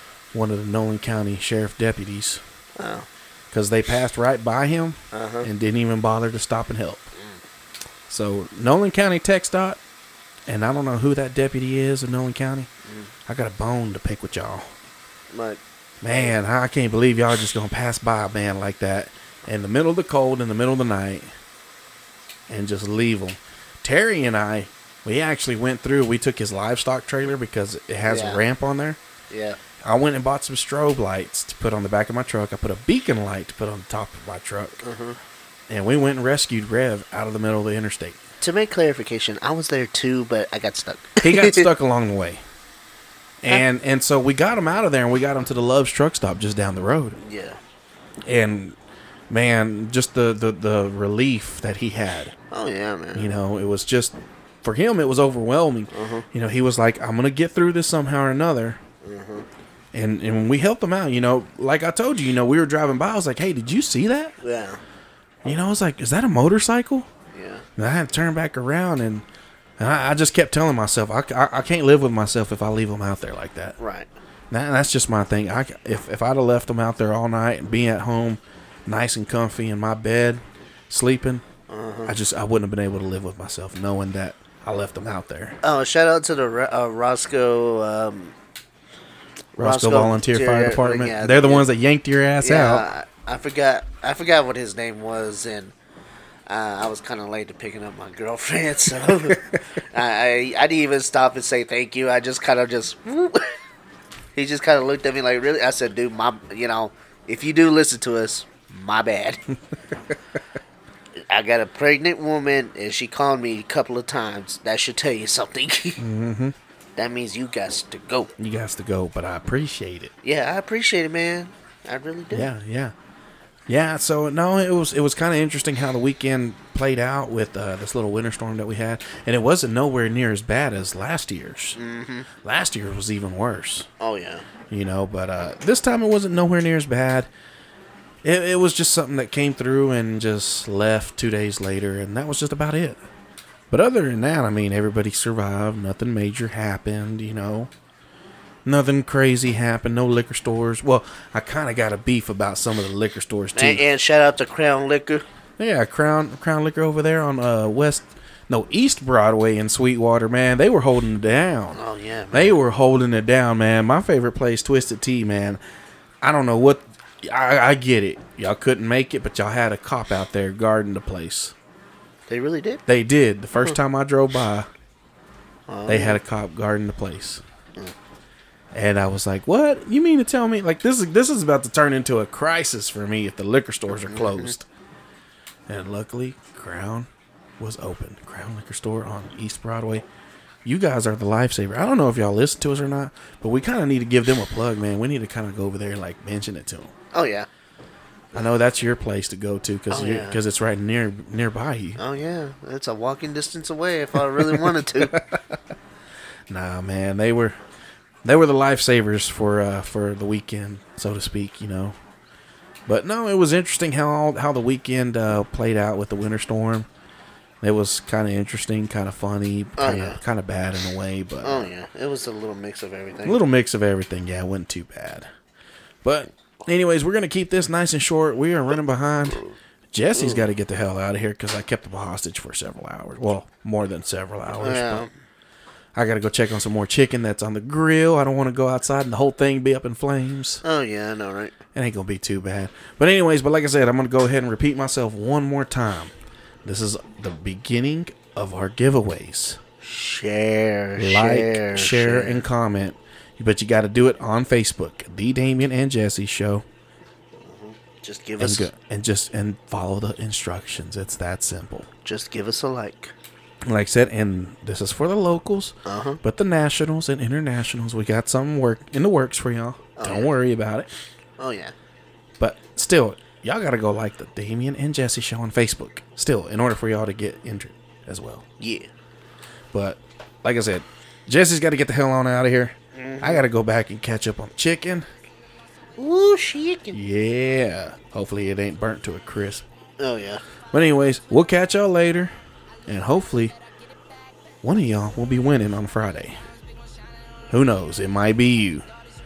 one of the Nolan County sheriff deputies oh, because they passed right by him Uh-huh. and didn't even bother to stop and help. So Nolan County Tex Dot, and I don't know who that deputy is in Nolan County. I got a bone to pick with y'all, but man. I can't believe y'all just gonna pass by a man like that in the middle of the cold, in the middle of the night, and just leave him. Terry and I. We actually went through. We took his livestock trailer because it has Yeah. a ramp on there. yeah, I went and bought some strobe lights to put on the back of my truck. I put a beacon light to put on the top of my truck. And we went and rescued Rev out of the middle of the interstate. to make clarification, I was there too, but I got stuck. He got stuck along the way. And and so we got him out of there and we got him to the Love's truck stop just down the road. yeah. And man, just the the, the relief that he had. Oh yeah, man. You know, it was just for him. It was overwhelming. You know, he was like, "I'm gonna get through this somehow or another." And and we helped him out. You know, like I told you, you know, we were driving by. I was like, "Hey, did you see that?" Yeah. You know, I was like, "Is that a motorcycle?" Yeah. And I had to turn back around and. And I, I just kept telling myself I, c- I- I can't live with myself if I leave them out there like that. Right. That- that's just my thing. I c if if I'd have left them out there all night and be at home, nice and comfy in my bed, sleeping, Uh-huh. I just I wouldn't have been able to live with myself knowing that I left them out there. Oh, shout out to the Ro- uh, Roscoe. Um, Roscoe, Roscoe Volunteer Fire Volunteer, Department. yeah, They're the yeah. ones that yanked your ass out. I, I forgot. I forgot what his name was, and uh, I was kind of late to picking up my girlfriend, so I, I I didn't even stop and say thank you. I just kind of just. he just kind of looked at me like, really? I said, dude, my, you know, if you do listen to us, my bad. I got a pregnant woman, and she called me a couple of times. That should tell you something. Mm-hmm. That means you got to go. You guys to go, but I appreciate it. Yeah, I appreciate it, man. I really do. Yeah, yeah, yeah. So no, it was it was kind of interesting how the weekend played out with uh, this little winter storm that we had, and it wasn't nowhere near as bad as last year's. Mm-hmm. Last year was even worse. Oh yeah. you know. But uh, this time it wasn't nowhere near as bad. It, it was just something that came through and just left two days later, and that was just about it. But other than that, I mean, everybody survived. Nothing major happened, you know. Nothing crazy happened. No liquor stores. Well, I kind of got a beef about some of the liquor stores too. And, and shout out to Crown Liquor. Yeah, Crown Crown Liquor over there on uh West, no East Broadway in Sweetwater. Man, they were holding it down. Oh yeah, man. They were holding it down, man. My favorite place, Twisted Tea, man. I don't know what. I, I get it. Y'all couldn't make it, but y'all had a cop out there guarding the place. They really did. They did. The Hmm. first time I drove by, Oh. they had a cop guarding the place. And I was like, "What? You mean to tell me like this is this is about to turn into a crisis for me if the liquor stores are closed?" and luckily, Crown was open. Crown Liquor Store on East Broadway. You guys are the lifesaver. I don't know if y'all listen to us or not, but we kind of need to give them a plug, man. We need to kind of go over there and like mention it to them. Oh yeah. I know that's your place to go to because Oh, yeah. it's right near nearby you. Oh yeah. It's a walking distance away if I really wanted to. Nah, man, they were they were the lifesavers for uh, for the weekend, so to speak, you know. But no, it was interesting how how the weekend uh, played out with the winter storm. It was kind of interesting, kind of funny, Oh, kind yeah. of bad in a way, but Oh yeah. It was a little mix of everything. a little mix of everything. Yeah, it wasn't too bad. But anyways, we're gonna keep this nice and short. We are running behind. Jesse's got to get the hell out of here because I kept him hostage for several hours. Well, more than several hours. Yeah. But I got to go check on some more chicken that's on the grill. I don't want to go outside and the whole thing be up in flames. Oh yeah. I know, right? It ain't gonna be too bad. But anyways, but like I said, I'm gonna go ahead and repeat myself one more time. This is the beginning of our giveaways Share. like, share, share, and comment. But you got to do it on Facebook, The Damien and Jesse Show, just give and, us go, and just and follow the instructions. It's that simple. just give us a like. Like I said, and this is for the locals, Uh-huh. but the nationals and internationals, we got some work in the works for y'all. Don't worry about it. Oh yeah. But still, y'all got to go like the Damien and Jesse Show on Facebook. Still, in order for y'all to get entered as well. Yeah. But like I said, Jesse's got to get the hell on out of here. I got to go back and catch up on chicken. Ooh, chicken. Yeah. Hopefully it ain't burnt to a crisp. Oh yeah. But anyways, we'll catch y'all later, and hopefully, one of y'all will be winning on Friday. Who knows? It might be you.